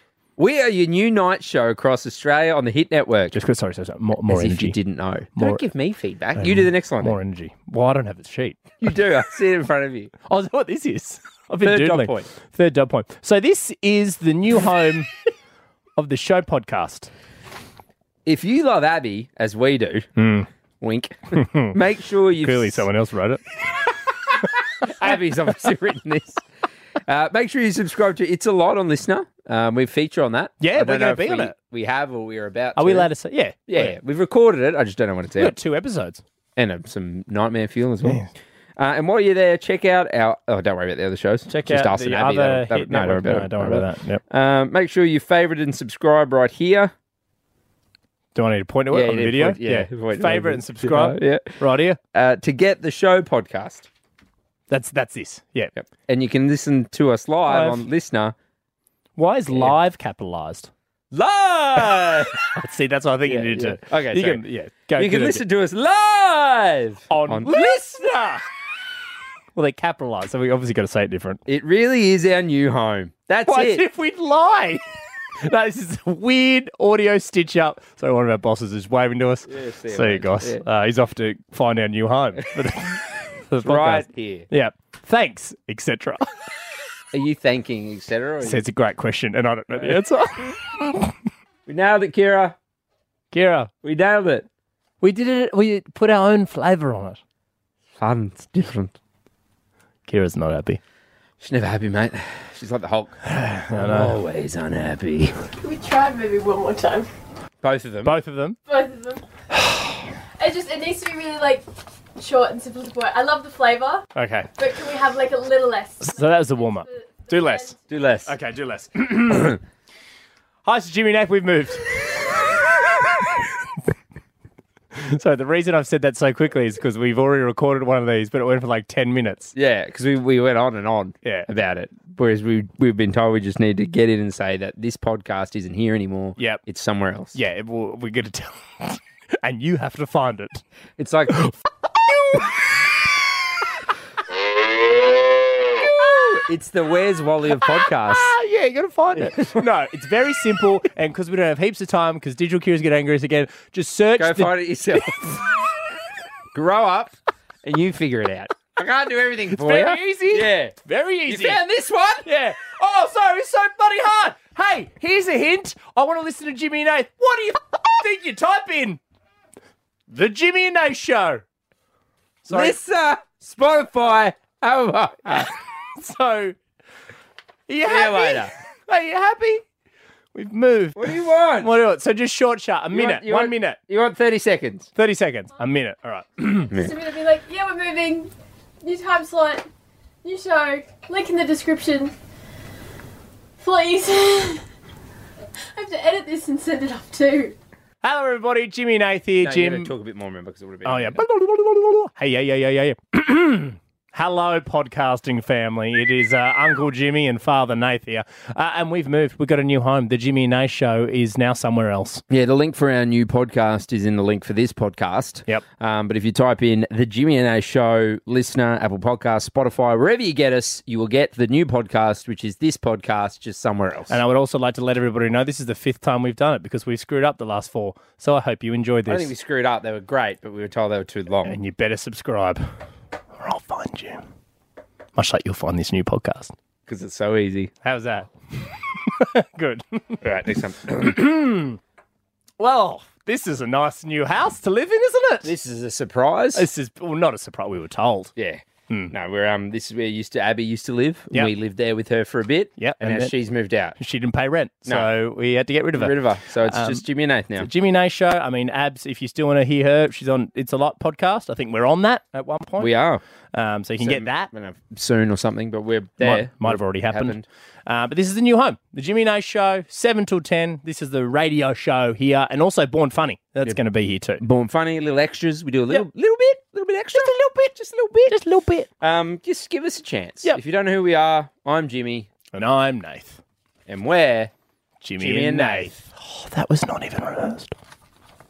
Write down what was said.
We are your new night show across Australia on the Hit Network. Just quick, sorry, sorry, sorry. More, more As if you energy. didn't know. More- Don't give me feedback. You do the next one. More energy. Well, I don't have a sheet. You do. I see it in front of you. Oh, is that what this is? I've been Third dub doodling. point. Third dub point. So this is the new home of the show podcast. If you love Abby as we do, wink, make sure you Hmm. Clearly, someone else wrote it. Abby's obviously written this. Uh, make sure you subscribe to It's a Lot on Listener. Um, we feature on that. Yeah, I don't we're gonna know if be on we- it. We have or we are about. Are we to. allowed to say? Yeah, Yeah, yeah, we've recorded it. I just don't know when it's We out. got two episodes. And uh, some nightmare fuel as well. Uh, and while you're there, check out our. Oh, don't worry about the other shows. Check just out us the and Abby. other. That'll- hit that'll- no, network. don't worry about No, it. don't worry about that. Yep. Uh, make sure you favorite and subscribe right here. Do I need to point to it Yeah, on the yeah, video? point- yeah, point to it. Favorite and subscribe. Yeah. Right here. Uh, to get the show podcast. That's that's this. Yeah. And you can listen to us live, Live. on Listener. Why is live capitalized? Live! See, that's what I think Yeah, you need yeah. to. Okay, you sorry. can, yeah, go you do can it listen to us live On Listener. again. Well, they capitalized, so we obviously got to say it different. It really is our new home. That's Why it. if we'd lie? no, this is a weird audio stitch up. So one of our bosses is waving to us. Yeah, see you, see you, mate. guys. Yeah. Uh, he's off to find our new home. For the, for the Right podcast. here. Yeah. Thanks, etc. Are you thanking, etc.? so it's a great question, and I don't know the answer. We nailed it, Kira. Kira, We nailed it. we did it. We put our own flavour on it. Fun. It's different. Kira's not happy. She's never happy, mate. She's like the Hulk. Always unhappy. Can we try maybe one more time? Both of them. Both of them. Both of them. it just it needs to be really like short and simple to point. I love the flavour, Okay. but can we have like a little less? So that was the warm up. Do less. Do less. Okay, do less. Hi, it's Jimmy Nath. We've moved. so the reason I've said that so quickly is because we've already recorded one of these, but it went for like ten minutes. Yeah, because we, we went on and on Yeah. about it. Whereas we we've been told we just need to get in and say that this podcast isn't here anymore. Yep. It's somewhere else. Yeah, it, will we're gonna tell, and you have to find it. It's like It's the Where's Wally of podcasts. Ah, yeah, you gotta find it. no, it's very simple, and because we don't have heaps of time, because digital Kira's get angry at us again. Just search. Go the- find it yourself. Grow up and you figure it out. I can't do everything for you. very easy. Yeah. Very easy. Found this one? Yeah. Oh, sorry, it's so bloody hard. Hey, here's a hint. I want to listen to Jimmy and Nath. What do you think you type in? The Jimmy and Nath Show. Sorry. Lisa, Spotify. Oh, my. So, are you you happy? later. Are you happy? We've moved. what do you want? What do it? So just short, sharp. A You want- minute. you One want- minute. You want 30 seconds. Thirty seconds. A minute. All right. So we're gonna be like, yeah, we're moving. New time slot, new show. Link in the description. Please. I have to edit this and send it off too. Hello, everybody. Jimmy and Nath here. No, you gotta Jim. talk a bit more, remember, because it would have been. Oh yeah. Hey yeah yeah yeah yeah yeah. Hello, podcasting family. It is uh, Uncle Jimmy and Father Nath here, uh, and we've moved. We've got a new home. The Jimmy and Nath Show is now somewhere else. Yeah, the link for our new podcast is in the link for this podcast. Yep. Um, but if you type in the Jimmy and A Show, listener, Apple Podcast, Spotify, wherever you get us, you will get the new podcast, which is this podcast, just somewhere else. And I would also like to let everybody know this is the fifth time we've done it because we've screwed up the last four. So I hope you enjoyed I this. think we screwed up. They were great, but we were told they were too long. and you better subscribe, or I'll find you. Much like you'll find this new podcast. Because it's so easy. How's that? Good. All right, next time. Well, this is a nice new house to live in, isn't it? this is a surprise. This is well, not a surprise. We were told. yeah. No, we're um. This is where used to Abby used to live. Hmm. Yep. We lived there with her for a bit. Yep, And, and now then- she's moved out. she didn't pay rent, so we had to get rid of her. Rid of her. So it's Um, just Jimmy and Nath now. Jimmy Nash show. I mean, Abs. If you still want to hear her, she's on. It's a lot podcast. I think we're on that at one point. we are. Um, so you can get that. I don't know, soon or something, but we're Might, there. might have already happened. happened. Uh, but this is the new home, the Jimmy Nash show, seven till ten. This is the radio show here, and also Born Funny. That's going to be here too. Born funny, little extras. We do a little, Yep. little bit, little bit extra, just a little bit, just a little bit. Just a little bit. Um, just give us a chance. Yep. If you don't know who we are, I'm Jimmy, And I'm Nath. and we're Jimmy, Jimmy and Nath. Oh, that was not even rehearsed.